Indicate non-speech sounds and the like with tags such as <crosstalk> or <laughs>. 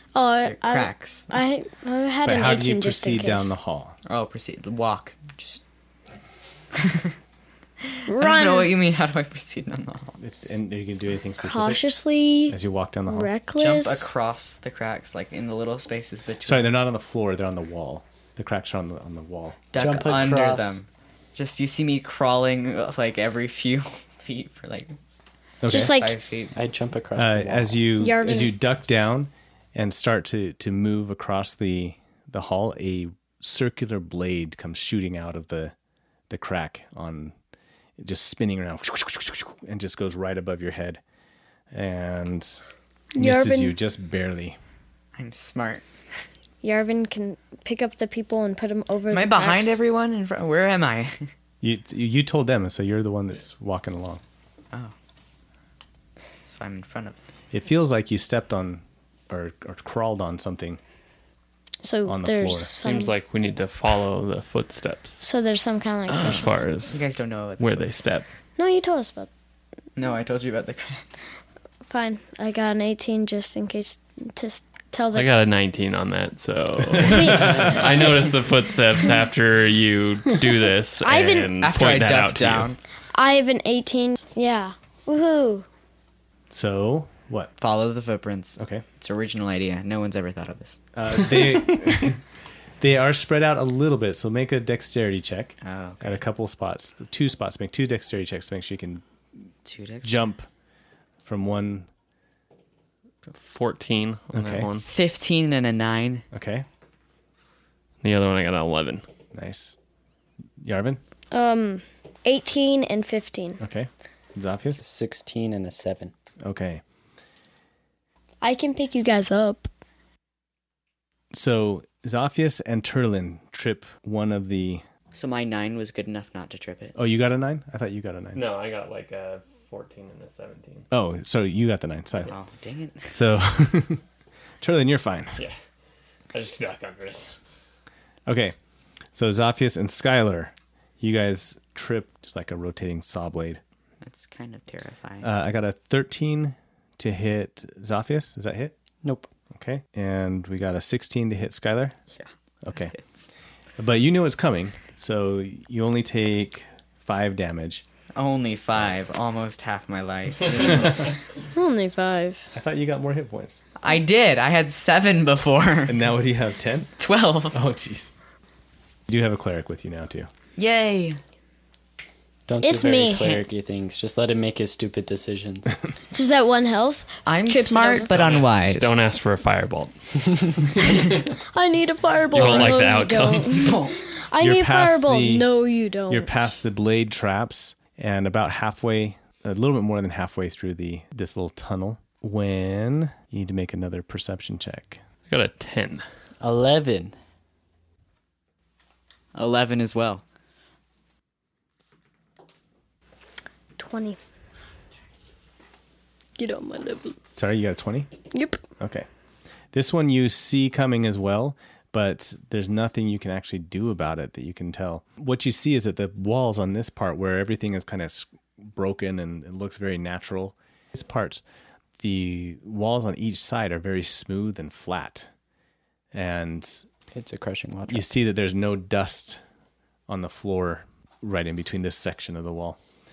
Oh, They're I, I, cracks. I, I had But an how 18 do you just in proceed case. down the hall? oh, proceed. Walk. Just I don't know what run you mean. How do I proceed on the hop? It's, and you can do anything specific cautiously, as you walk down the hall. Jump reckless. across the cracks, like in the little spaces between. Sorry, they're not on the floor. They're on the wall. The cracks are on the on the wall. duck Jump under across. them. Just you see me crawling uh, like every few <laughs> feet for like Okay. Just like five feet. I jump across uh, the wall. as you Yarvis. as you duck down and start to to move across the the hall, a circular blade comes shooting out of the the crack on just spinning around <laughs> and just goes right above your head and misses Yarvin. you just barely. I'm smart. Yarvin can pick up the people and put them over. Am I the behind cracks. everyone? In front? Where am I? <laughs> You you told them, so you're the one that's walking along. so I'm in front of. It feels like you stepped on or or crawled on something. So on the there's floor. some. Seems like we need to follow the footsteps so there's some kind <gasps> of like. as far You as guys don't know about where they step. No, you told us about. No, I told you about the crack. Fine, I got an 18 just in case to s- tell the. I got a 19 on that, so <laughs> <laughs> I noticed the footsteps after you do <laughs> this I even- and After I Mm, point that out ducked to down, you. I have an 18. Yeah. Woohoo! So what? follow the footprints. Okay. It's an original idea. No one's ever thought of this. Uh, they <laughs> they are spread out a little bit, so make a dexterity check Oh, okay. at a couple spots, two spots. Make two dexterity checks to make sure you can Two decks. jump from one. 14 on that Okay. one. Fifteen and a nine. Okay, The other one I got an 11. nice. Yarvin, 18 Um, and 15. okay. Zafius, 16 and a 7. okay. I can pick you guys up. So Zafius and Turlin trip one of the. So my nine was good enough not to trip it. Oh, you got a nine? I thought you got a nine. No, I got like a 14 and a 17. Oh, so you got the nine. Sorry. Oh, dang it. So <laughs> Turlin, you're fine. Yeah. I just got under it. Okay. So Zafius and Skylar, you guys trip just like a rotating saw blade. That's kind of terrifying. Uh, I got a 13 to hit Zafius. Is that hit? Nope. Okay. And we got a 16 to hit Skylar. yeah. Okay. <laughs> It's, But you know it's coming. So you only take five damage. Only five, almost half my life. Only five. I thought you got more hit points. I did. I had <laughs> seven before. And now what do you have? 10? Twelve. Oh, jeez. You do have a cleric with you now, too. Yay. Don't It's do very me. clericky things. Just let him make his stupid <laughs> decisions. Just that one health. I'm Trips it smart over. but unwise. Just don't ask for a firebolt. I need a fireball. You don't like no, the you outcome. don't. <laughs> I You're need a past fireball. the- no, you don't. You're past the blade traps and about halfway, a little bit more than halfway through the this little tunnel when you need to make another perception check. I got a 10. 11. Eleven as well. 20. Get on my level. Sorry, you got a 20? Yep. Okay. This one you see coming as well, but there's nothing you can actually do about it that you can tell. What you see is that the walls on this part, where everything is kind of s- broken and it looks very natural, this part, the walls on each side are very smooth and flat. And It's a crushing watch. you see that there's no dust on the floor right in between this section of the wall.